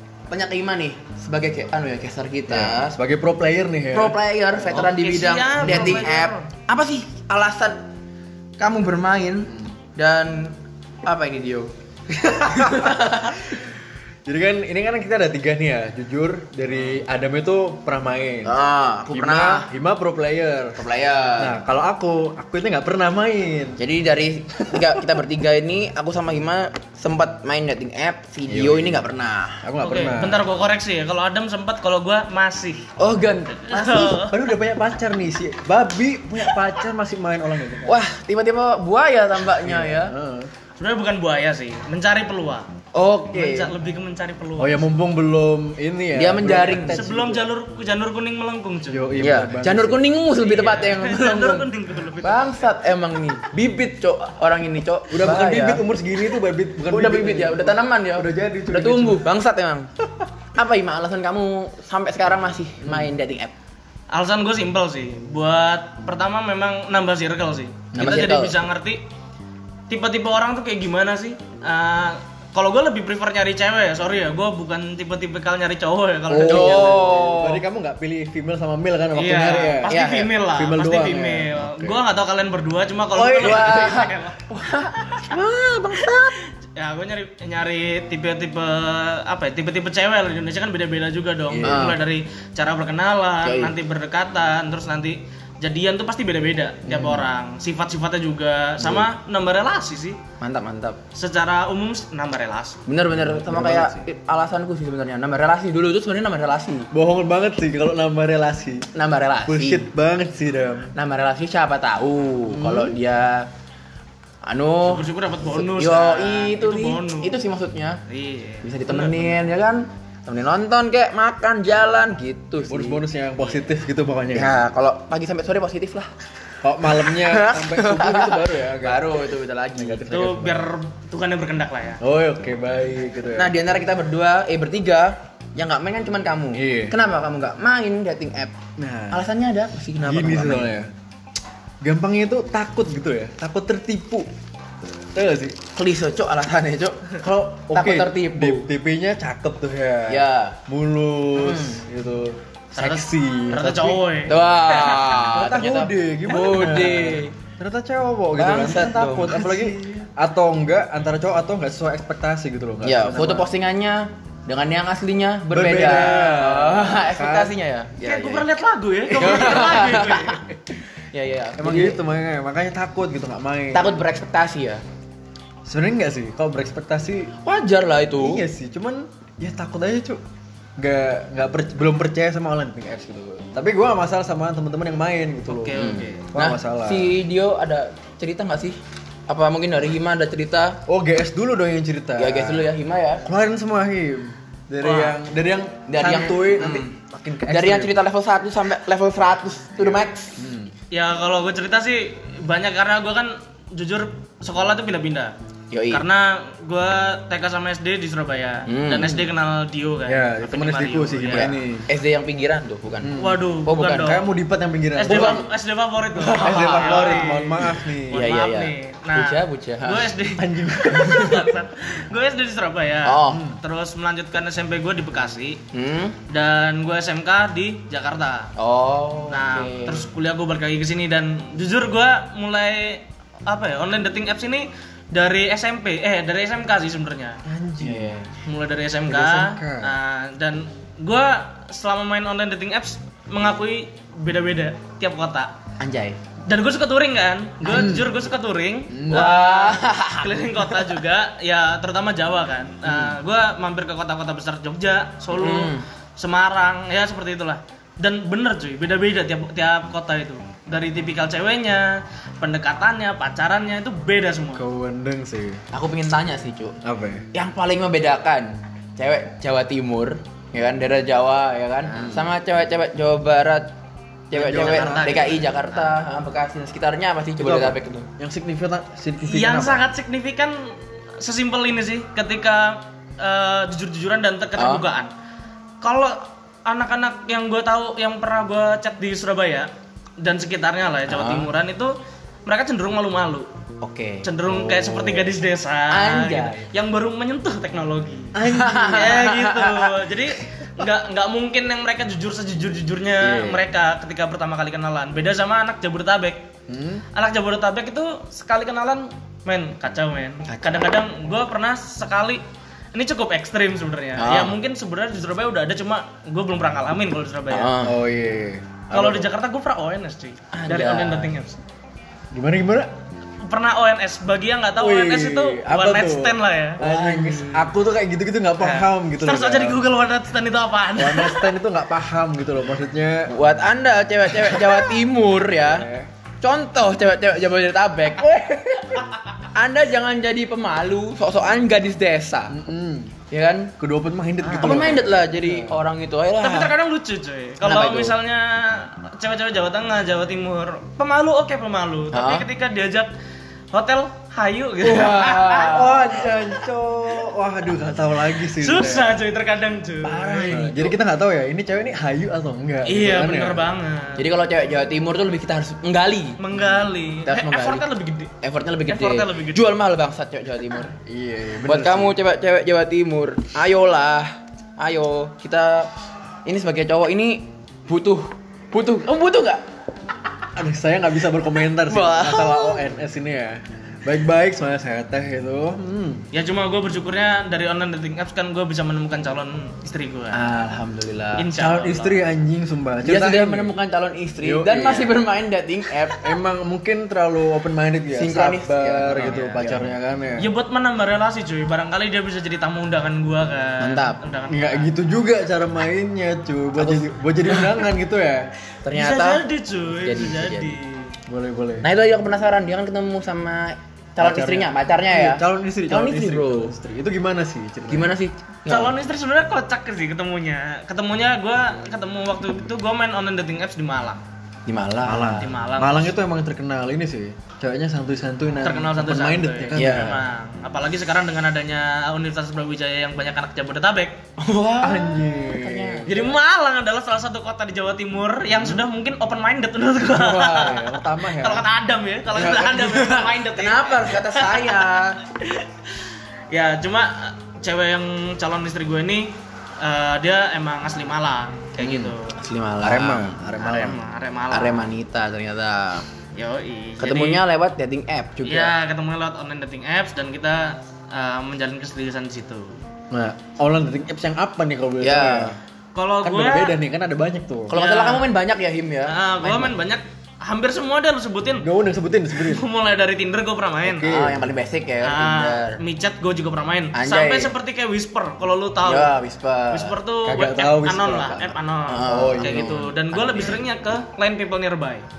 tanya ke Ima nih sebagai kayak anu ya caster kita, Sebagai pro player nih ya. pro player veteran di Oke, bidang siap, dating pro player. app. Apa sih alasan kamu bermain dan apa ini Dio? Jadi kan ini kan kita ada tiga nih ya, jujur dari Adam itu pernah main. Ah, aku Hima, pernah Iya. Hima pro player. pro player. Nah, kalau aku, aku itu nggak pernah main. Jadi dari tiga, kita bertiga ini aku sama Hima sempat main dating app, video ini nggak pernah. Aku nggak Oke, pernah. bentar gua koreksi ya. Kalau Adam sempat, kalau gua masih. Eh, Oh, gan. Masih. Baru udah punya pacar nih si Babi punya pacar masih main orang gitu kan. Wah, tiba-tiba buaya tambaknya ya. Heeh. Sebenarnya bukan buaya sih, mencari peluang. Oke. Menca- lebih ke mencari peluang. Oh ya mumpung belum ini ya. Dia belum- menjaring tadi. Sebelum jalur janur kuning melengkung, cuy. Yoi, bener Iya, banget janur sih. kuningmu lebih tepat yang janur kuning itu lebih. Bangsat emang nih, bibit cok orang ini cok. Udah bukan Bahaya. bibit umur segini tuh bibit bukan udah bibit ya, udah tanaman ya, Udah jadi, cuy. Udah tumbuh, bangsat emang. Apa Ima alasan kamu sampai sekarang masih main dating app? Alasan gue simpel sih. Buat pertama memang nambah circle sih. Nambah Kita jadi circle. bisa ngerti tipe-tipe orang tuh kayak gimana sih. Eh, kalau gue lebih prefer nyari cewek ya, sorry ya, gue bukan tipe-tipe kal nyari cowok ya kalau dari- Oh. Berarti kamu nggak pilih female sama male kan waktu Iya, nyari ya. pasti Iya, iya. female lah, Female pasti doang ya. female. Oke. Gue nggak tahu kalian berdua, cuma kalau Oh, gue iya. lebih female. Wah, Ah, bangsat. ya gue nyari nyari tipe-tipe apa ya tipe-tipe cewek lah di Indonesia kan beda-beda juga dong Iya. mulai dari cara berkenalan Yoi. nanti berdekatan terus nanti jadian tuh pasti beda-beda tiap Hmm. orang sifat-sifatnya juga sama nambah relasi sih Mantap, mantap. secara umum s- nambah relasi Bener-bener sama kayak alasanku sih sebenarnya. Nambah relasi dulu itu sebenarnya nambah relasi. Bohong banget sih kalau nambah relasi. Nambah relasi. Bullshit banget sih Dam. Nambah relasi siapa tahu kalau dia anu syukur-syukur dapat bonus Yo, nah. itu, nih. bonus Itu sih maksudnya. iya Bisa ditemenin ya kan? Temenin nonton kayak makan jalan gitu sih. Bonus-bonus yang positif gitu pokoknya. Ya, kalau pagi sampai sore positif lah. Kok malamnya sampai subuh itu baru ya agak Baru itu beda lagi. negatif. itu biar Tuhan yang berkendak lah ya Oh, oke baik gitu ya. Nah, di antara kita berdua, eh bertiga, yang nggak main kan cuman kamu. Iya. Kenapa kamu nggak main dating app? Nah, Alasannya ada apa sih kenapa? gini kamu nggak sih main? soalnya. Gampangnya itu takut gitu ya, takut tertipu. Tahu gak sih? Klise, Cok, alasannya, Cok. Kalau Takut oke, tertipu. D- DP-nya cakep tuh ya. Ya. Hmm. Mulus gitu. Ternyata- Seksi. ternyata tapi- cowok ya. Wah, Ternyata hoodie, gimana? Bude. Ternyata cowok gitu kan. Bangsat Ternyata takut dong. apalagi atau enggak antara cowok atau enggak sesuai ekspektasi gitu loh. nggak Ya, sesuai foto sama- postingannya dengan yang aslinya berbeda. Berbeda. Oh, Kan? Iya, ekspektasinya ya. Ya, kayak ya, gue pernah lihat lagu ya gue pernah lihat lagu ya gue. ya. ya, ya. Emang Jadi, gitu makanya, makanya takut gitu nggak main. Takut berekspektasi ya. Sebenarnya enggak sih, kalau berekspektasi Wajar lah itu. Iya sih, cuman ya takut aja cuk. Nggak nggak per- belum percaya sama online dating apps gitu. Tapi gua gak masalah sama teman-teman yang main gitu loh. oke oke Gua Nah, nggak masalah. si Dio ada cerita nggak sih? Apa mungkin dari Hima ada cerita? Iya, Oh, GS dulu dong yang cerita. Ya guys dulu ya Hima ya. Kemarin semua Him. dari Wah. yang dari yang Dari yang- santuy nanti hmm. makin ke ya. Dari yang ekstrim. cerita level 1 sampai level 100 to the max. Hmm. Ya kalau gue cerita sih banyak karena gue kan jujur sekolah tuh pindah-pindah. Yoi. Karena gue TK sama SD di Surabaya iya. Hmm. dan SD kenal Dio kan. Ya, Tapi temen di SD ku Mario, sih ya. gimana nih? Iya. SD yang pinggiran tuh, Hmm. bukan. Waduh, Oh, bukan. Eh, dong. Kayak mau dipet yang pinggiran. SD, Bukan. fa- SD favorit tuh. SD favorit, mohon maaf nih. Mohon Iya, iya, maaf iya. nih. Nah, Buja, buja. Gue SD Anjing. gue SD di Surabaya. Oh. Hmm. Terus melanjutkan SMP gue di Bekasi Hmm. dan gue SMK di Jakarta. Oh. Nah, oke. terus kuliah gue balik lagi ke sini dan jujur gue mulai apa ya online dating apps ini dari SMP eh dari SMK sih sebenarnya Anjing. Iya. mulai dari SMK, Dari SMK. Nah, dan gue selama main online dating apps mengakui beda-beda tiap kota Anjay. dan gue suka touring kan gue jujur gue suka touring Wah. keliling kota juga ya terutama Jawa kan nah, gue mampir ke kota-kota besar Jogja Solo Hmm. Semarang ya seperti itulah dan bener cuy beda-beda tiap tiap kota itu dari tipikal ceweknya pendekatannya pacarannya itu beda semua Kau wendeng sih. Aku pengen tanya sih, Cuk. Apa ya? Yang paling membedakan cewek Jawa Timur, ya kan, daerah Jawa, ya kan, sama cewek-cewek Jawa Barat, cewek-cewek Jakarta, DKI Jakarta, ah, Bekasi dan sekitarnya apa sih coba apa? itu. Yang signifikan signifikan yang apa? sangat signifikan sesimpel ini sih ketika eh, jujur-jujuran dan te- keterbukaan kalau anak-anak yang gue tahu yang pernah gue chat di Surabaya dan sekitarnya lah ya Jawa Ah. Timuran itu mereka cenderung malu-malu Oke. cenderung kayak seperti gadis desa Anjay. gitu, yang baru menyentuh teknologi ya gitu jadi nggak nggak mungkin yang mereka jujur sejujur jujurnya Iya. mereka ketika pertama kali kenalan beda sama anak Jabodetabek Hmm? anak Jabodetabek itu sekali kenalan men kacau men kadang-kadang gue pernah sekali ini cukup ekstrim sebenarnya Ah. ya mungkin sebenarnya di Surabaya udah ada cuma gue belum pernah ngalamin kalau di Surabaya Ah. Oh iya. kalau di Jakarta gue pernah ONS cuy Anjay. dari online dating apps Gimana gimana? pernah ONS bagi yang nggak tahu Wih, ONS itu apa one night tuh? stand lah ya Iya. Anjing. Aku tuh kayak gitu-gitu nggak paham gitu terus loh, aja Kak. di Google one night stand itu apaan One night stand itu nggak paham gitu loh maksudnya. Eh. Buat Anda cewek-cewek Jawa Timur ya. Contoh cewek-cewek Jabodetabek. Anda jangan jadi pemalu, sok-sokan gadis desa. Mm-mm. Ya kan? Kedua open minded gitu. Open loh. minded lah jadi orang itu ayolah. tapi terkadang lucu cuy Kenapa kalau itu? misalnya cewek-cewek Jawa Tengah Jawa Timur pemalu oke pemalu tapi Ah. ketika diajak hotel hayu gitu Wah, canco. Wah, aduh nggak tahu lagi sih. susah cuy terkadang cuy Parah ini. Jadi kita nggak tahu ya, ini cewek ini hayu atau enggak. gitu iya kan bener ya. banget Jadi kalau cewek Jawa Timur tuh lebih kita harus menggali. menggali Kita harus Eh, menggali. effortnya lebih gede Effortnya lebih gede. Effortnya lebih gede. Jual mahal bangsat cewek Jawa Timur. Iya, iya, bener Buat sih. kamu cewek-cewek Jawa Timur, ayolah. Ayo kita ini sebagai cowok ini butuh butuh. Oh, butuh nggak? Aduh, saya nggak bisa berkomentar sih Wah. masalah ONS ini ya. Baik-baik soalnya saya teh itu. Hmm. ya cuma gue bersyukurnya dari online dating apps kan gue bisa menemukan calon istri gue Ah. Alhamdulillah. Insya Calon Allah. istri anjing sumpah. Dia Ceritain. Iya, sudah menemukan calon istri Yo, dan iya. masih bermain dating app. Emang mungkin terlalu open minded ya, Sinkronis, sabar ya. gitu Iya, pacarnya kan ya. Ya buat menambah relasi cuy, barangkali dia bisa jadi tamu undangan gua kan. Mantap. Undangan. Nggak gitu juga cara mainnya cuy, buat jadi buat jadi undangan gitu ya. Ternyata bisa jadi cuy, Jadi, bisa bisa jadi. jadi. Boleh boleh. Nah itu aja aku penasaran dia kan ketemu sama calon Pacarnya. istrinya, pacarnya Iya, ya. Calon istri, Calon istri, bro. calon istri. Itu gimana sih ceritanya? Gimana sih? Calon istri sebenarnya kocak sih ketemunya. Ketemunya gua ketemu waktu itu gua main online dating apps di Malang. di Malang. Malang. Di Malang. itu emang terkenal ini sih. Ceweknya santuy-santuy nah. Terkenal satu satu. minded ya kan. Iya. Memang. Apalagi sekarang dengan adanya Universitas Brawijaya yang banyak anak Jabodetabek. Wah. Anjing. Jadi Malang adalah salah satu kota di Jawa Timur yang sudah mungkin open minded menurut gua. Wah, yang pertama ya. Kalau kata Adam ya, kalau kata Adam ya, open minded. ya. Kenapa harus kata saya? ya cuma eh, cewek yang calon istri gue ini eh, dia emang asli Malang kayak gitu Asli Malang. Arema, Arema. Arema Arema Malang Aremanita ternyata. Yoi. Ketemunya lewat dating app Jadi, juga. iya ketemunya lewat online dating apps dan kita eh, menjalin keseriusan di situ Nah, online dating apps yang apa nih kalau boleh Ya. tahu kalau Kan gue beda-beda nih, kan ada banyak tuh. Kalau nggak Iya. salah kamu main banyak ya Him ya. Ah, gue main banyak hampir semua dah lu sebutin Gak udah sebutin, sebutin. mulai dari Tinder gue pernah main Oke. Ah, yang paling basic ya Tinder. Ah, micet gue juga pernah main Anjay. sampai seperti kayak whisper kalau lu tahu Ya, Whisper. Oh. Whisper tuh Kagak web tahu app Whisper anon lah, apa. app anon Oh, kayak iya. gitu. Dan gue lebih seringnya ke Line People Nearby,